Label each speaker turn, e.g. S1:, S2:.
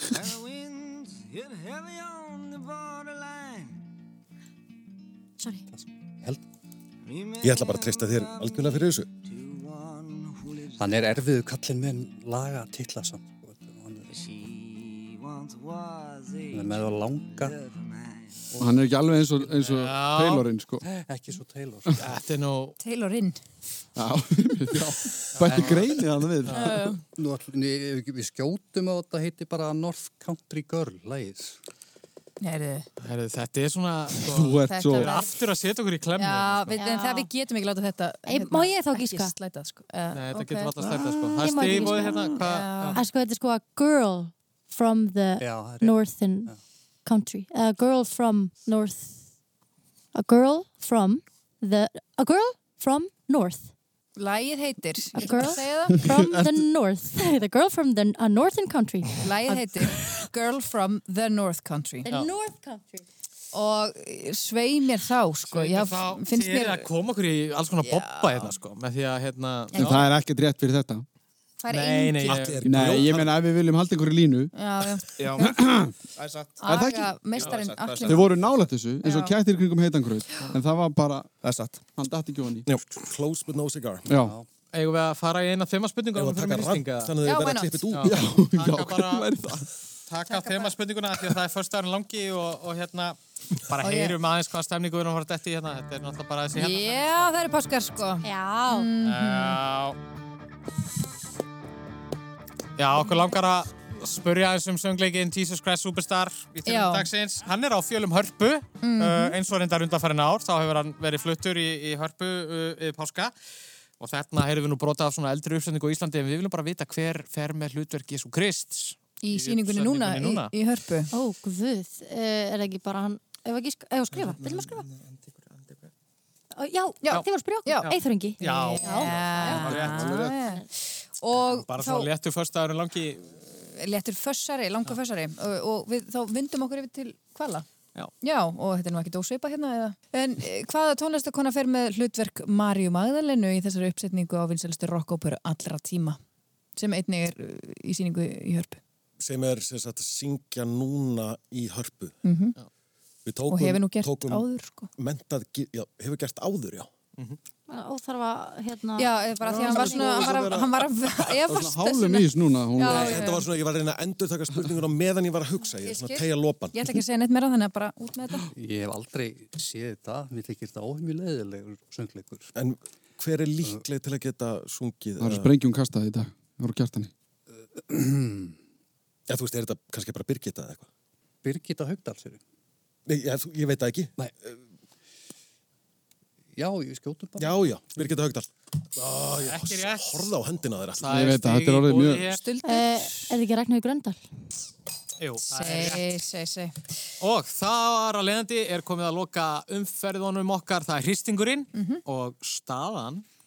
S1: and the winds hit heavy on the borderline.
S2: Sorry.
S3: Ég ætla bara að treysta þér algjörlega fyrir þessu
S4: Hann er erfiðu kallinn minn laga að titla samt. sko.
S1: She once was a
S4: Hann er með að langa.
S5: Og hann er ekki alveg eins og, eins og
S4: Já.
S5: Taylorinn, sko.
S4: Ekki svo Taylor.
S6: Þetta er nú...
S7: Taylorinn.
S5: Já, bætti greinið hann við.
S4: Nú, ætlum- við, við skjótum á þetta heiti bara North Country Girl, lagið.
S7: Heyrðu.
S6: Herðu, þetta er svona sko,
S4: Þú ert
S7: Þetta svo-
S6: Þið eruð aftur að setja okkur í klemmu
S7: Já, við, en
S2: Já.
S7: það við getum ekki láta þetta
S2: Ei,
S7: hérna,
S2: má ég þá
S7: ekki
S2: giska?
S7: slæta, sko.
S6: Nei,
S7: Uh,
S6: þetta getur alltaf sleppt sko. Það er
S2: Ég má ekki
S6: stíf og
S2: giska.
S6: hérna hvað-
S2: að sko þetta er sko a girl from the
S6: Já, það er rétt.
S2: northern country a girl from north a girl from the a girl from north
S7: Lægið heitir,
S2: a girl
S7: segja það?
S2: from the north the girl from the a northern country
S7: Lægið heitir Girl from the North Country.
S2: the north country
S7: Og eh, svei mér þá, sko. Svei mér þá, finnst
S6: Þið eruð
S7: mér...
S6: að koma okkur í alls konar bobba hérna sko, með því að hérna
S5: En það er ekkert rétt fyrir þetta.
S7: Það er
S6: Nei, nei,
S7: engin...
S6: ég-
S5: Nei, ég meina ef við viljum halda einhverju línu.
S7: Já,
S8: já.
S7: Það
S8: er satt.
S5: Er það ekki?
S7: Aga, meistarinn,
S5: Þau
S7: allir.
S5: voru nálægt þessu, eins og kættir kringum heitangröð. En það var bara...
S8: Það er satt.
S5: Hann dætti ekki ofan í.
S3: Já, close but no cigar
S5: Já.
S6: Eigum við að fara í eina þemaspurningu um
S3: Eigum við að taka rant, þannig að þau Já, verða why not? klippit út? Já,
S6: já,
S3: já,
S6: hvernig
S5: væri það?
S6: Taka þemaspurninguna því að það er förstu árin langi og, og hérna bara
S7: Og ég-
S6: heyrum aðeins hvað stemningu við erum að fara detti hérna Þetta er náttúrulega bara þessi hérna
S7: Já, það eru páskar, sko.
S2: Já.
S6: Já Já, okkur langar að spurja aðeins um söngleikin Jesus Christ Superstar í
S7: Já.
S6: tilum dagsins. Hann er á fjölum Hörpu
S7: Mhm.
S6: uh, eins og reyndar undanfærin ár þá hefur hann verið fluttur í, í Hörpu uh, í páska og þarna hefur við nú brotað af svona eldri uppsetningu á Íslandi en við viljum bara vita hver fer með hlutverk Jésu Krist
S7: Í sýningunni núna,
S6: sýningunni
S7: í,
S6: núna.
S7: í hörpu.
S2: ó guð uh, er það ekki bara hann ef ekki sk- eigum við að skrifa viljum að skrifa Ó, já, já, þið voru að spyrja okkur Eithringi
S6: Já,
S2: Já.
S6: Rétt.
S7: Og
S6: Bara
S7: þá
S6: svona léttur förstaðurinn langi
S7: léttur fössari, langa fössari og, og við, þá vindum okkur yfir til hvala.
S6: Já.
S7: og þetta er nú ekki dósveipa hérna eða. En eh, hvaða tónlistakona fer með hlutverk Maríu Magdalenu í þessari uppsetningu á vinsælustu rockóperu allra tíma sem einnig er eh, í síningu í hörpu
S3: sem er sem sagt, að syngja núna í hörpu
S7: Mhm.
S3: Við tókum,
S7: Og hefur nú gert
S3: tókum
S7: áður, sko.
S3: mentað, gi- já, hefur gert áður, já
S2: óþarfa hérna
S7: Já, eh, bara því hann var svona, hann var að, hann var að efast
S5: Hálum ís núna. Hún...
S7: Já,
S3: Nei,
S7: já,
S3: Þetta
S7: já.
S3: var svona, ég var að reyna að endur taka spurninguna meðan ég var að hugsa, ég er svona að tegja lopan
S7: Ég ætla ekki að segja neitt meira þannig að bara út með þetta
S4: Ég hef aldrei séð þetta. Mér þykir þetta óhemju leiðilegur söngleikur.
S3: En hver er líkleg til að geta sungið?
S5: Það eru sprengjum um kastað í dag. Það voru kjartani.
S3: Já, þú veist, er þetta kannski bara Birgitta eða eitthvað?
S4: Birgitta Haugdal, sér við.
S3: Nei, ég, þú- ég veit það ekki
S4: Nei. Já, ég skjótu bara.
S3: Já, já, Birgitta Haugdal Ó, ég
S6: Ekki rétt.
S3: horfða á hendina þeirra
S6: Það Ég er veit það, stig þetta er í orðið boði mjög- hér. Stuldur.
S2: Eh, er það ekki Ragnar Gröndal
S6: Jú, það er rétt.
S7: Seg, seg, seg
S6: Og þar að leiðandi er komið að loka umferðunum okkar, það er hristingurinn
S7: Mhm.
S6: og staðan